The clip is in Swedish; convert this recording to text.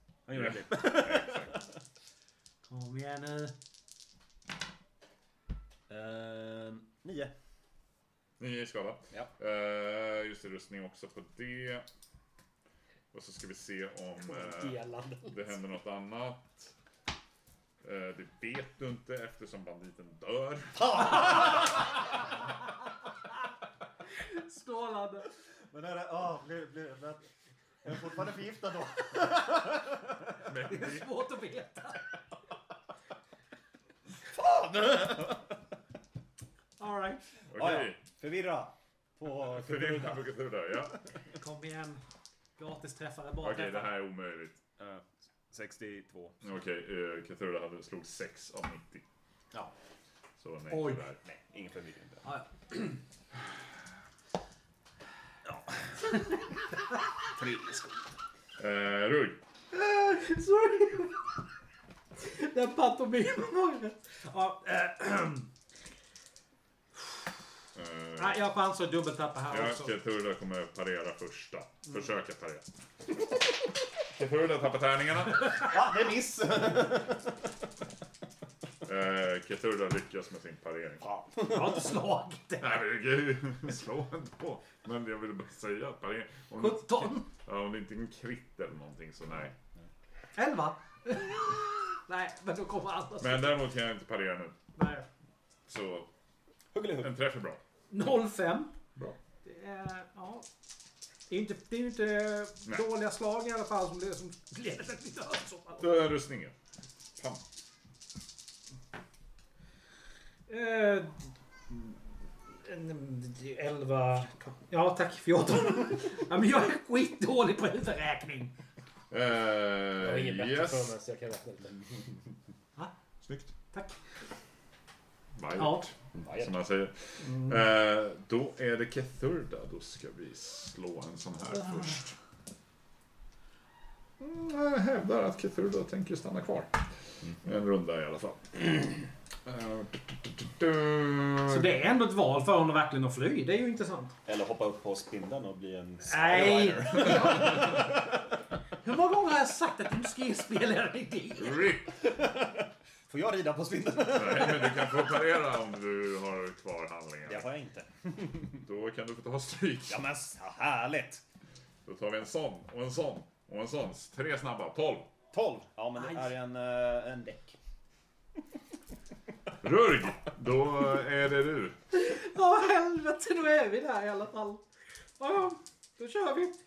Han gör en ripp. Kom igen nu. Eh, nio. 9 i skada. Ja. Eh, just det, rustning också på det. Och så ska vi se om eh, Delad. det händer något annat. Eh, det vet du inte eftersom banditen dör. Strålande. Men är det... Oh, blir, blir, men, är fortfarande förgiftad då? Det är svårt att veta. Fan! Alright. Ah, Okej, ja. Förvirra. På för din där, ja. Kom igen. Gratis träffare bara Okej, det här är omöjligt. Eh, 62. Okej, okay, Kathurda hade slog 6 av 90. Ja. Så nej, Oj. tyvärr. Nej, ingen förvirring. Ja, Tre. Eh, Rugg. ja. Sorry. Den pantomimen var rätt. Ja, äh, Eh, Nej, jag har chans att dubbeltappa här ja, också. Kathurda kommer parera första. Försöka parera. Kathurda tappar tärningarna. Ja, det är miss! Eh, Kathurda lyckas med sin parering. Jag har inte slagit det. Herregud, slå ändå. Men jag ville bara säga att parering... Om, 17. ja, om det inte är en kritt eller någonting så nej. 11. Nej, men då kommer andra. Men däremot kan jag inte parera nu. Nej. Så Huggelihugg. en träff är bra. 05. Bra. Det är, ja. Det är ju inte, det är ju inte Nej. dåliga slag i alla fall som, det, som leder till död. i så fall. Då är rustningen. Pam. Eh, en- 11. Ja, tack. 14. ja, men jag är skitdålig på huvudräkning. Jag har Eh, inget bättre för yes. Mm. mig så jag kan räkna lite. Snyggt. Tack. Vajert. Ja. Mm. Som man säger. Eh, då är det Kethurda. Då ska vi slå en sån här Ah. först. Mm, jag hävdar att Kethurda tänker stanna kvar. Mm. En runda i alla fall. Eh, Så det är ändå ett val för honom verkligen att fly. Det är ju intressant. Eller hoppa upp på spindeln och bli en Nej. skyliner. Hur många gånger har jag sagt att du ska ge spelaren idé? RIP! Får jag rida på spindeln? Nej, men du kan få parera om du har kvar handlingen. Det har jag inte. Då kan du få ta stryk. Ja men så härligt! Då tar vi en sån och en sån och en sån. Tre snabba. 12. 12! Ja men det Aj. är en, eh, en däck. Rurg! Då är det du. Ja, helvete. Då är vi där i alla fall. Ja, ja, då kör vi.